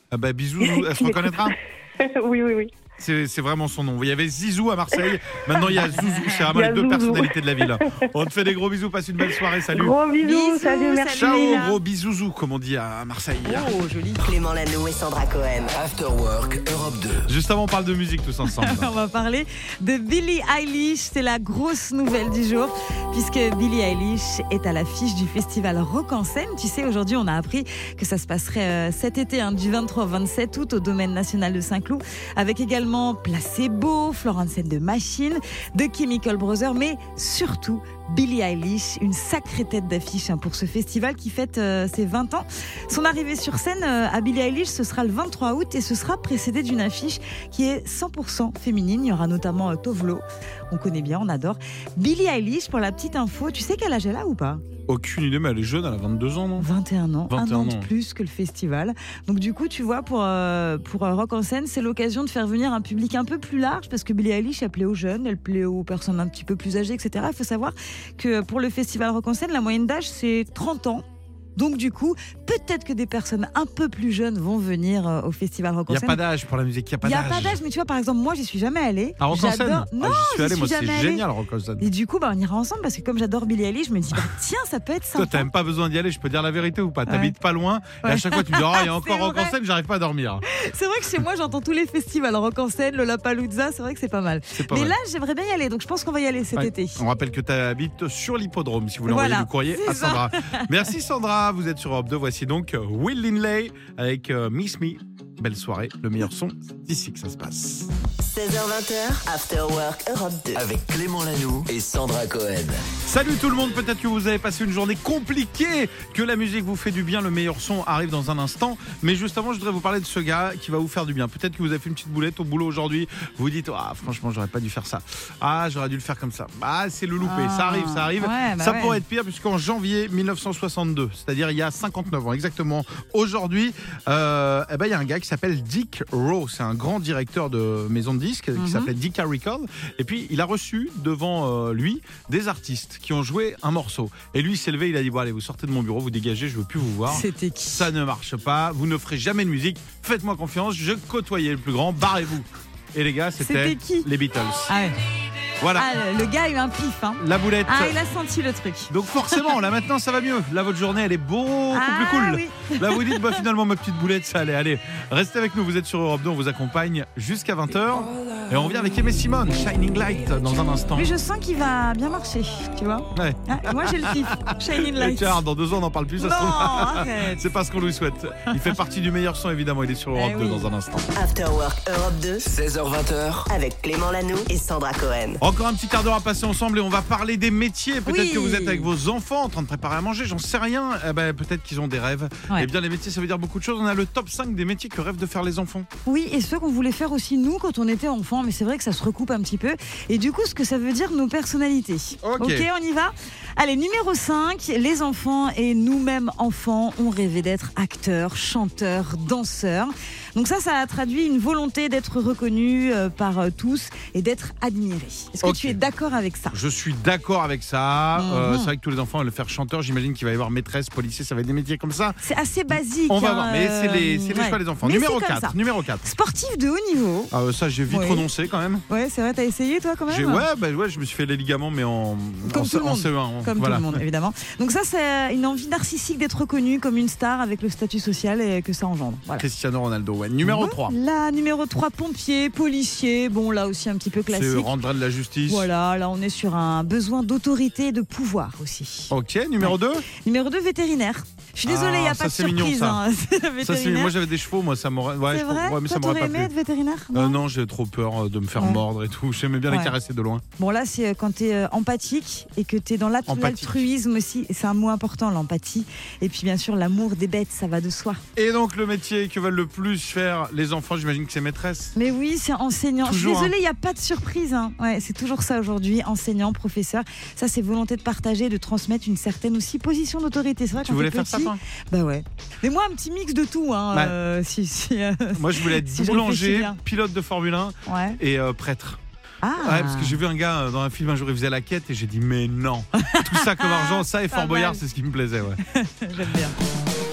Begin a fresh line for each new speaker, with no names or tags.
Ah bah bisous, Zouzou. elle se reconnaîtra.
oui, oui, oui.
C'est c'est vraiment son nom. Il y avait Zizou à Marseille, maintenant il y a Zouzou. C'est vraiment
Il y a
les deux
Zouzou.
personnalités de la ville. On te fait des gros bisous, passe une belle soirée, salut.
Gros bisous,
Bisous,
salut, merci.
salut.
Ciao,
Lila.
gros bisouzou, comme on dit à Marseille.
Oh, joli
Clément Lanoux et Sandra Cohen.
After Work Europe 2.
Juste avant, on parle de musique tous ensemble.
On va parler de Billie Eilish. C'est la grosse nouvelle du jour, puisque Billie Eilish est à l'affiche du festival Rock en scène. Tu sais, aujourd'hui, on a appris que ça se passerait euh, cet été, hein, du 23 au 27 août, au domaine national de Saint-Cloud, avec également Placebo, Florence and de Machine, The Chemical Brothers, mais surtout Billie Eilish, une sacrée tête d'affiche hein, pour ce festival qui fête euh, ses 20 ans. Son arrivée sur scène euh, à Billie Eilish, ce sera le 23 août et ce sera précédé d'une affiche qui est 100% féminine. Il y aura notamment euh, Tovlo, on connaît bien, on adore. Billie Eilish, pour la petite info, tu sais quel âge elle a ou pas
Aucune idée, mais elle est jeune, elle a 22 ans, non
21 ans, un
21
an de
ans.
plus que le festival. Donc du coup, tu vois, pour, euh, pour euh, Rock en scène, c'est l'occasion de faire venir un public un peu plus large, parce que Billie Eilish, elle plaît aux jeunes, elle plaît aux personnes un petit peu plus âgées, etc. Il faut savoir que pour le festival Rock en scène, la moyenne d'âge, c'est 30 ans. Donc du coup, peut-être que des personnes un peu plus jeunes vont venir euh, au festival Rock
Il
en
n'y a
Seine.
pas d'âge pour la musique, il n'y a pas
Il n'y a
d'âge.
pas d'âge, mais tu vois, par exemple, moi, j'y suis jamais allée.
À Rock en Seine
J'adore.
Ah,
Non,
J'y suis allé,
j'y
moi,
suis
c'est
jamais allée.
génial, Rock en Seine.
Et du coup, bah, on ira ensemble parce que comme j'adore Billie Eilish, je me dis, bah, tiens, ça peut être
Toi,
sympa.
t'as même pas besoin d'y aller, je peux dire la vérité ou pas.
Ouais.
T'habites pas loin, et à
Ouais.
chaque fois, tu me dis, oh, il y a encore
C'est
Rock en
vrai.
Seine, j'arrive pas à dormir.
C'est vrai que chez moi, j'entends tous les festivals, Rock en scène, le Lapalooza, c'est vrai que c'est pas mal.
C'est pas
mais
vrai.
là, j'aimerais bien y aller, donc je pense qu'on va y aller cet
Ouais.
été.
On rappelle que tu habites sur l'hippodrome si vous voulez
Voilà,
envoyer du courrier
c'est
à Sandra. Merci Sandra, vous êtes sur Europe 2. Voici donc euh, Will Linley avec euh, Miss Me. Belle soirée, le meilleur son, c'est ici que ça se passe.
16h20, After Work Europe 2.
Avec Clément Lanoux et Sandra Cohen.
Salut tout le monde, peut-être que vous avez passé une journée compliquée, que la musique vous fait du bien, le meilleur son arrive dans un instant. Mais juste avant, je voudrais vous parler de ce gars qui va vous faire du bien. Peut-être que vous avez fait une petite boulette au boulot aujourd'hui, vous vous dites, ah franchement, j'aurais pas dû faire ça. Ah, j'aurais dû le faire comme ça. Ah, c'est le loupé,
Ah,
ça arrive, ça arrive.
ouais, bah
ça
ouais.
pourrait être pire puisqu'en janvier 1962, c'est-à-dire il y a 59 ans exactement, aujourd'hui, euh, eh ben, il y a un gars qui s'appelle Dick Rowe, c'est un grand directeur de maison de disques
Mhm.
qui s'appelait Dick Records. Et puis il a reçu devant euh, lui des artistes qui ont joué un morceau. Et lui il s'est levé, il a dit bon allez vous sortez de mon bureau, vous dégagez, je veux plus vous voir.
C'était qui
Ça ne marche pas, vous ne ferez jamais de musique, faites-moi confiance, je côtoyais le plus grand, barrez-vous. Et les gars,
C'était
c'était
qui
les Beatles.
Ah ouais.
Voilà,
Ah, le- le gars a eu un pif. Hein.
la boulette.
Ah, il a senti le truc.
Donc forcément, là maintenant ça va mieux. Là votre journée elle est beaucoup
ah,
plus cool.
oui.
Là vous dites bah finalement ma petite boulette ça allait. Allez, restez avec nous, vous êtes sur Europe 2, on vous accompagne jusqu'à 20h. Et on revient avec Aimé Simone, Shining Light dans un instant.
Mais je sens qu'il va bien marcher, tu vois.
Ouais.
Ah, moi, j'ai le pif. Shining
Et
Light.
tiens, dans deux ans on n'en parle plus, ça
non,
se trouve.
arrête.
C'est pas ce qu'on lui souhaite. Il fait partie du meilleur son évidemment, il est sur Europe
Eh
2
oui.
dans un instant.
After Work Europe 2
16h20h.
avec Clément Lanoux et Sandra Cohen.
Encore un petit quart d'heure à passer ensemble et on va parler des métiers. Peut-être
Oui.
que vous êtes avec vos enfants en train de préparer à manger, j'en sais rien. Eh ben, peut-être qu'ils ont des rêves.
Ouais.
Eh bien les métiers ça veut dire beaucoup de choses. On a le top 5 des métiers que rêvent de faire les enfants.
Oui, et ce qu'on voulait faire aussi nous quand on était enfant, mais c'est vrai que ça se recoupe un petit peu. Et du coup, ce que ça veut dire nos personnalités.
Ok.
on y va. Allez, numéro 5, les enfants et nous-mêmes enfants, on rêvait d'être acteurs, chanteurs, danseurs. Donc ça, ça a traduit une volonté d'être reconnu euh, par euh, tous et d'être admiré. Est-ce que
Ok.
tu es d'accord avec ça
Je suis d'accord avec ça. Euh,
Mhm.
c'est vrai que tous les enfants veulent faire chanteur. J'imagine qu'il va y avoir maîtresse, policier, ça va être des métiers comme ça.
C'est assez basique.
On va
hein, euh,
voir, mais c'est les, c'est les
ouais.
choix des enfants.
Mais
numéro
c'est comme
4.
ça.
Numéro 4.
Sportif de haut niveau.
Ah, euh, ça, j'ai vite
Oui.
prononcé quand même.
Ouais, c'est vrai, t'as essayé toi quand même
J'ai- ouais, bah, ouais, je me suis fait les ligaments, mais en,
Comme
en,
tout le
en
monde.
CE1. en- hein.
Comme
voilà.
tout le monde, évidemment. Donc ça, c'est une envie narcissique d'être reconnue comme une star avec le statut social et que ça engendre. Voilà.
Cristiano Ronaldo, ouais. Numéro 3.
La numéro 3, pompier, policier. Bon, là aussi un petit peu
C'est
classique.
rendre de la justice.
Voilà, là on est sur un besoin d'autorité et de pouvoir aussi.
Ok, numéro 2.
Numéro 2, vétérinaire. Je suis
Ah,
désolée, il n'y a
ça,
pas de
c'est mignon,
surprise.
ça.
hein.
Ça, c'est-
vétérinaire.
moi, j'avais des chevaux, moi, ça m'aurait. Ouais,
c'est
je comprends-
vrai
ouais, mais ça
Toi,
m'aurait pas
t'aurais aimé
plu.
être vétérinaire
Euh, non, j'ai trop peur euh, de me faire
Ouais.
mordre et tout. J'aimais bien les
Ouais.
caresser de loin.
Bon, là, c'est euh, quand tu es empathique et que tu es dans l'alt-
Empathique.
l'altruisme aussi. Et C'est un mot important, l'empathie. Et puis, bien sûr, l'amour des bêtes, ça va de soi.
Et donc, le métier que veulent le plus faire les enfants, j'imagine que c'est maîtresse.
Mais oui, c'est
Toujours,
enseignant.
hein.
Je suis désolée, il n'y a pas de surprise. hein. Ouais, c'est toujours ça aujourd'hui, enseignant, professeur. Ça, c'est volonté de partager, de transmettre une certaine aussi position d'autorité. C'est vrai
Tu
quand
voulais
t'es
faire ça,
petit,
toi
Bah ouais. Mais moi, un petit mix de tout. Hein,
Ouais.
euh, si, si, euh,
Moi, je voulais être
Si je réfléchis
boulanger,
bien.
pilote de Formule 1
ouais.
et euh, prêtre.
Ah.
Ouais, parce que j'ai vu un gars euh, dans un film un jour, il faisait la quête et j'ai dit, mais non. Tout ça comme argent, ça et
Pas
Fort Boyard,
mal.
c'est ce qui me plaisait. Ouais.
J'aime bien.